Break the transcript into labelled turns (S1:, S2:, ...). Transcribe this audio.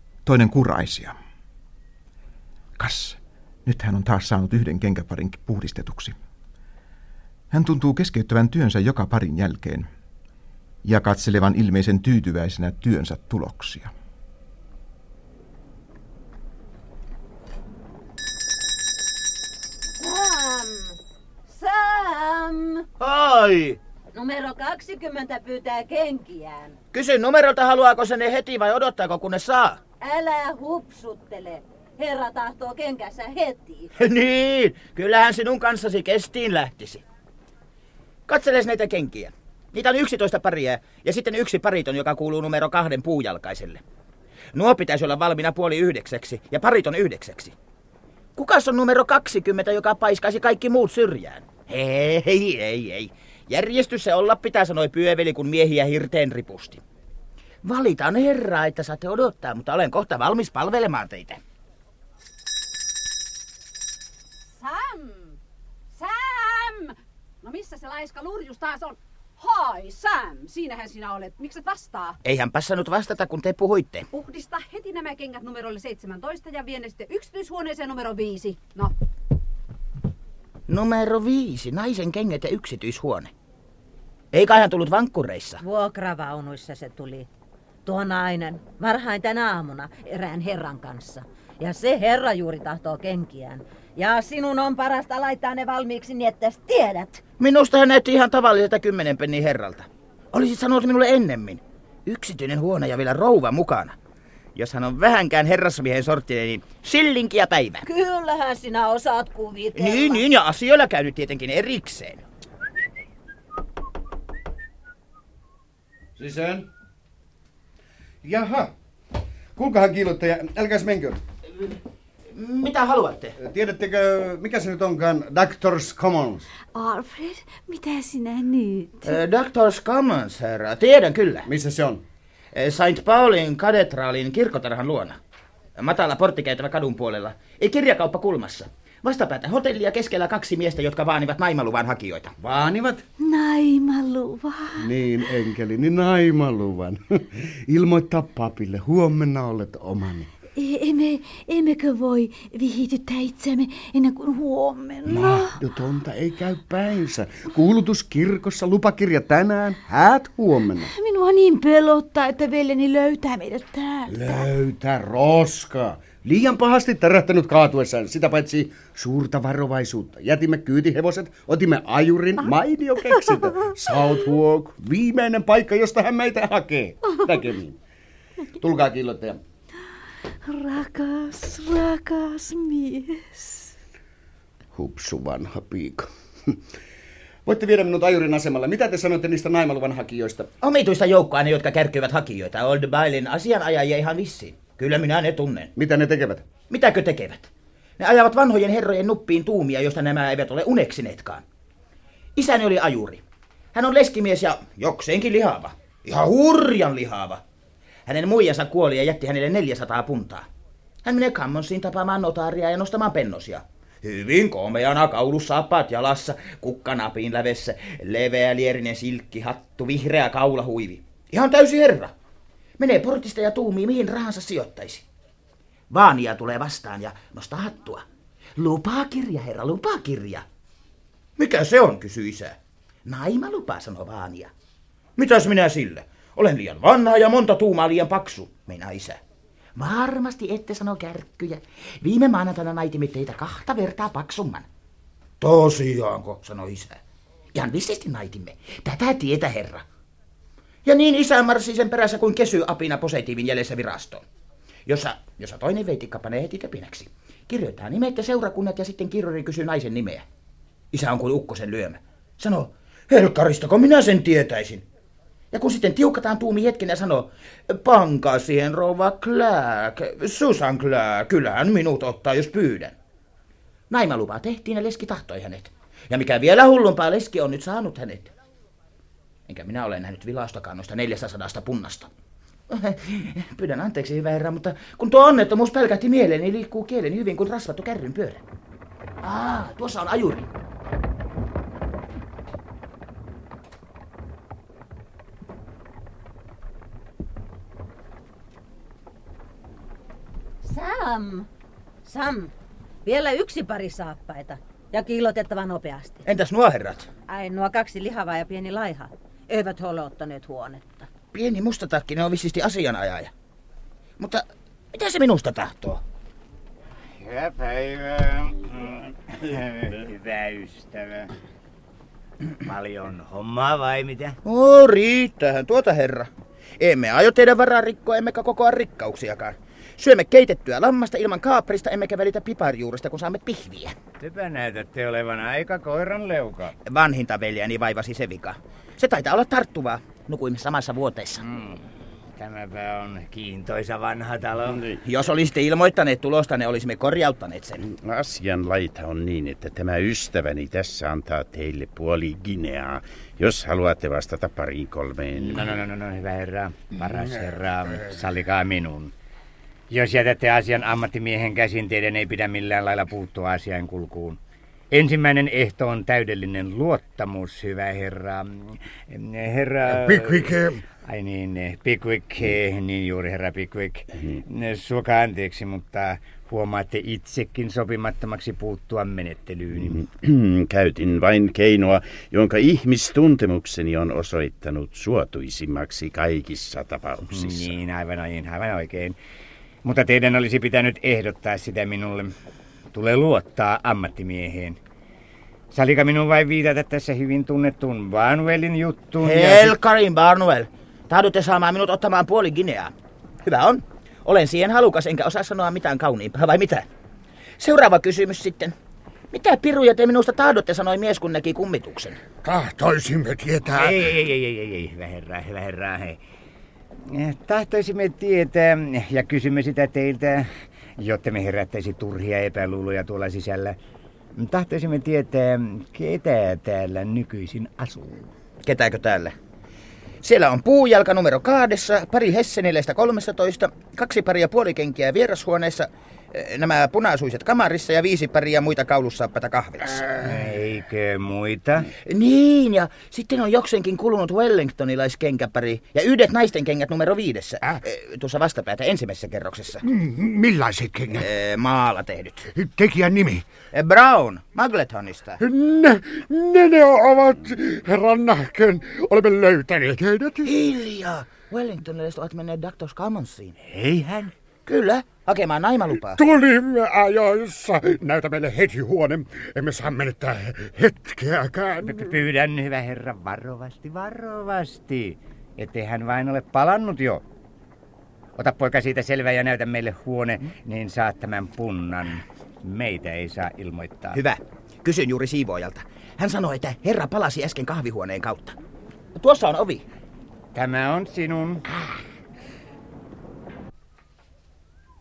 S1: toinen kuraisia. Kas, nyt hän on taas saanut yhden kenkäparin puhdistetuksi. Hän tuntuu keskeyttävän työnsä joka parin jälkeen ja katselevan ilmeisen tyytyväisenä työnsä tuloksia.
S2: Sam! Sam!
S3: Ai!
S2: Numero 20 pyytää kenkiään.
S3: Kysy numerolta, haluaako se ne heti vai odottaako kun ne saa?
S2: Älä hupsuttele. Herra tahtoo kenkässä heti.
S3: niin, kyllähän sinun kanssasi kestiin lähtisi. Katseles näitä kenkiä. Niitä on 11 paria ja sitten yksi pariton, joka kuuluu numero kahden puujalkaiselle. Nuo pitäisi olla valmiina puoli yhdeksäksi ja pariton yhdeksäksi. Kukas on numero 20, joka paiskaisi kaikki muut syrjään? Hei, ei, ei, ei. Järjestys se olla pitää, sanoi pyöveli, kun miehiä hirteen ripusti. Valitaan herraa, että saatte odottaa, mutta olen kohta valmis palvelemaan teitä.
S4: Sam! Sam! No missä se laiska lurjus taas on? Hai Sam, siinähän sinä olet. Miksi et vastaa?
S3: Eihän passannut vastata, kun te puhuitte.
S4: Puhdista heti nämä kengät numerolle 17 ja vie ne sitten yksityishuoneeseen numero 5. No,
S3: Numero viisi, naisen kengät ja yksityishuone. Ei kai hän tullut vankkureissa.
S5: Vuokravaunuissa se tuli.
S2: tuo nainen varhain tänä aamuna erään herran kanssa. Ja se herra juuri tahtoo kenkiään. Ja sinun on parasta laittaa ne valmiiksi niin, että tiedät.
S3: Minusta hän näytti ihan tavalliselta kymmenen pennin herralta. Olisit sanonut minulle ennemmin. Yksityinen huone ja vielä rouva mukana. Jos hän on vähänkään herrasmiehen sorttinen, niin sillinkiä päivä.
S2: Kyllähän sinä osaat kuvitella.
S3: Niin, niin, ja asioilla käynyt tietenkin erikseen.
S6: Sisään. Jaha. Kuulkahan kiilottaja, älkääs menkö.
S3: Mitä haluatte?
S6: Tiedättekö, mikä se nyt onkaan Doctors Commons?
S5: Alfred, mitä sinä nyt?
S3: Eh, Doctors Commons, herra. Tiedän kyllä.
S6: Missä se on?
S3: Eh, St. Paulin katedraalin kirkkotarhan luona. Matala porttikäytävä kadun puolella. Ei kirjakauppa kulmassa. Vastapäätä hotellia keskellä kaksi miestä, jotka vaanivat naimaluvan hakijoita.
S6: Vaanivat?
S5: Naimaluva.
S6: Niin, enkeli, niin naimaluvan. Ilmoittaa papille, huomenna olet omani.
S5: Emme, emmekö voi vihityttää itsemme ennen kuin huomenna?
S6: Mahdotonta, ei käy päinsä. Kuulutus kirkossa, lupakirja tänään, häät huomenna.
S5: Minua niin pelottaa, että veljeni löytää meidät täältä.
S6: Löytä roskaa. Liian pahasti tärähtänyt kaatuessaan, sitä paitsi suurta varovaisuutta. Jätimme kyytihevoset, otimme ajurin, mainio keksintö. Southwark, viimeinen paikka, josta hän meitä hakee. Näkemiin. Tulkaa killottaja.
S5: Rakas, rakas mies.
S6: Hupsu vanha piika. Voitte viedä minut ajurin asemalle. Mitä te sanotte niistä naimaluvan hakijoista?
S3: Omituista joukkoa ne, jotka kärkkyvät hakijoita. Old Bailin asianajajia ihan vissiin. Kyllä minä ne tunnen.
S6: Mitä ne tekevät?
S3: Mitäkö tekevät? Ne ajavat vanhojen herrojen nuppiin tuumia, josta nämä eivät ole uneksineetkaan. Isäni oli ajuri. Hän on leskimies ja jokseenkin lihava. Ihan hurjan lihava. Hänen muijansa kuoli ja jätti hänelle 400 puntaa. Hän menee Kammonsiin tapaamaan notaaria ja nostamaan pennosia. Hyvin komeana kaulussaappaat jalassa, kukkanapin lävessä, leveä lierinen silkkihattu, vihreä kaulahuivi. Ihan täysi herra. Menee portista ja tuumii, mihin rahansa sijoittaisi. Vaania tulee vastaan ja nostaa hattua. Lupaa kirja, herra, lupaa kirja. Mikä se on, kysyi isä. Naima lupaa, sanoi Vaania. Mitäs minä sille? Olen liian vanha ja monta tuumaa liian paksu, meinaa isä. Varmasti ette sano kärkkyjä. Viime maanantaina naitimme teitä kahta vertaa paksumman. Tosiaanko, sanoi isä. Ihan vissisti naitimme. Tätä tietä, herra. Ja niin isä marssi sen perässä kuin kesyapina positiivin jäljessä virastoon. Jossa, jossa toinen veitikka panee heti töpinäksi. Kirjoittaa nimet ja seurakunnat ja sitten kirjuri kysyy naisen nimeä. Isä on kuin ukkosen lyömä. Sano, helkkaristako minä sen tietäisin? Ja kun sitten tiukataan tuumi hetken ja sanoo, pankaa siihen rouva Clark, Susan Clark, kyllähän minut ottaa, jos pyydän. Naimalupa tehtiin ja leski tahtoi hänet. Ja mikä vielä hullumpaa, leski on nyt saanut hänet. Enkä minä ole nähnyt vilastokaan noista 400 punnasta. Pyydän anteeksi, hyvä herra, mutta kun tuo onnettomuus pelkähti mieleen, niin liikkuu kieleni hyvin kuin rasvattu kärryn pyörä. Aa, tuossa on ajuri.
S2: Sam! Sam! Vielä yksi pari saappaita. Ja kiillotettava nopeasti.
S3: Entäs nuo herrat?
S2: Ai, nuo kaksi lihavaa ja pieni laiha. Eivät ole ottaneet huonetta.
S3: Pieni mustatakkinen on vissisti asianajaja. Mutta mitä se minusta tahtoo?
S7: Hyvää päivää. Hyvä ystävä. Paljon hommaa vai mitä?
S3: Oh, riittäähän tuota herra. Emme aio teidän varaa rikkoa, emmekä kokoa rikkauksiakaan. Syömme keitettyä lammasta ilman kaaprista, emmekä välitä piparjuurista, kun saamme pihviä.
S7: Tepä näytätte olevan aika koiran leuka.
S3: Vanhinta veljeni vaivasi se vika. Se taitaa olla tarttuvaa. Nukuimme samassa vuoteessa.
S7: Mm. Tämäpä on kiintoisa vanha talo.
S8: Niin.
S3: Jos olisitte ilmoittaneet tulostanne, olisimme korjauttaneet sen.
S8: Asian laita on niin, että tämä ystäväni tässä antaa teille puoli Gineaa, jos haluatte vastata pariin kolmeen.
S7: No, no, no, no, no hyvä herra, paras herra, sallikaa minun. Jos jätätte asian ammattimiehen käsin, teidän ei pidä millään lailla puuttua asian kulkuun. Ensimmäinen ehto on täydellinen luottamus, hyvä herra. Herra...
S9: Pickwick,
S7: Ai niin, Pickwick, niin juuri herra Pickwick. Mm. Suokaa anteeksi, mutta huomaatte itsekin sopimattomaksi puuttua menettelyyn.
S8: Mm. Käytin vain keinoa, jonka ihmistuntemukseni on osoittanut suotuisimmaksi kaikissa tapauksissa.
S7: Niin, aivan, aivan, aivan oikein. Mutta teidän olisi pitänyt ehdottaa sitä minulle. Tulee luottaa ammattimieheen. Salika minun vain viitata tässä hyvin tunnettuun Barnwellin juttuun. ja
S3: Helkarin Barnwell. Tahdotte saamaan minut ottamaan puoli Gineaa. Hyvä on. Olen siihen halukas, enkä osaa sanoa mitään kauniimpaa, vai mitä? Seuraava kysymys sitten. Mitä piruja te minusta tahdotte, sanoi mies, kun näki kummituksen?
S9: Tahtoisimme tietää...
S7: Ei, ei, ei, ei, ei, ei, hyvä herra, hyvä herra, hei. Tahtoisimme tietää ja kysymme sitä teiltä, jotta me herättäisi turhia epäluuloja tuolla sisällä. Tahtoisimme tietää, ketä täällä nykyisin asuu.
S3: Ketääkö täällä? Siellä on puujalka numero kahdessa, pari Hessenileistä 13, kaksi paria puolikenkiä vierashuoneessa, nämä punaisuiset kamarissa ja viisi paria muita kaulussaappaita kahvilassa.
S7: Eikö muita?
S3: Niin, ja sitten on jokseenkin kulunut Wellingtonilaiskänkäpari ja yhdet naisten kengät numero viidessä. Äh? Tuossa vastapäätä ensimmäisessä kerroksessa.
S9: Mm, Millaiset kengät?
S3: Eh, maalla tehdyt.
S9: Tekijän nimi?
S3: Eh, Brown, Magletonista.
S9: Ne, ne, ne ovat herran nähkön. Olemme löytäneet heidät.
S3: Hiljaa! Wellingtonilaiset ovat menneet Dr. Scammonsiin.
S7: Ei hän.
S3: Kyllä, hakemaan naimalupaa.
S9: Tulimme ajoissa. Näytä meille heti huone. Emme saa menettää hetkeäkään.
S7: P- Pyydän, hyvä herra, varovasti, varovasti. Ettei hän vain ole palannut jo. Ota poika siitä selvää ja näytä meille huone, niin saat tämän punnan. Meitä ei saa ilmoittaa.
S3: Hyvä. Kysyn juuri siivoojalta. Hän sanoi, että herra palasi äsken kahvihuoneen kautta. Tuossa on ovi.
S7: Tämä on sinun.
S9: Mm,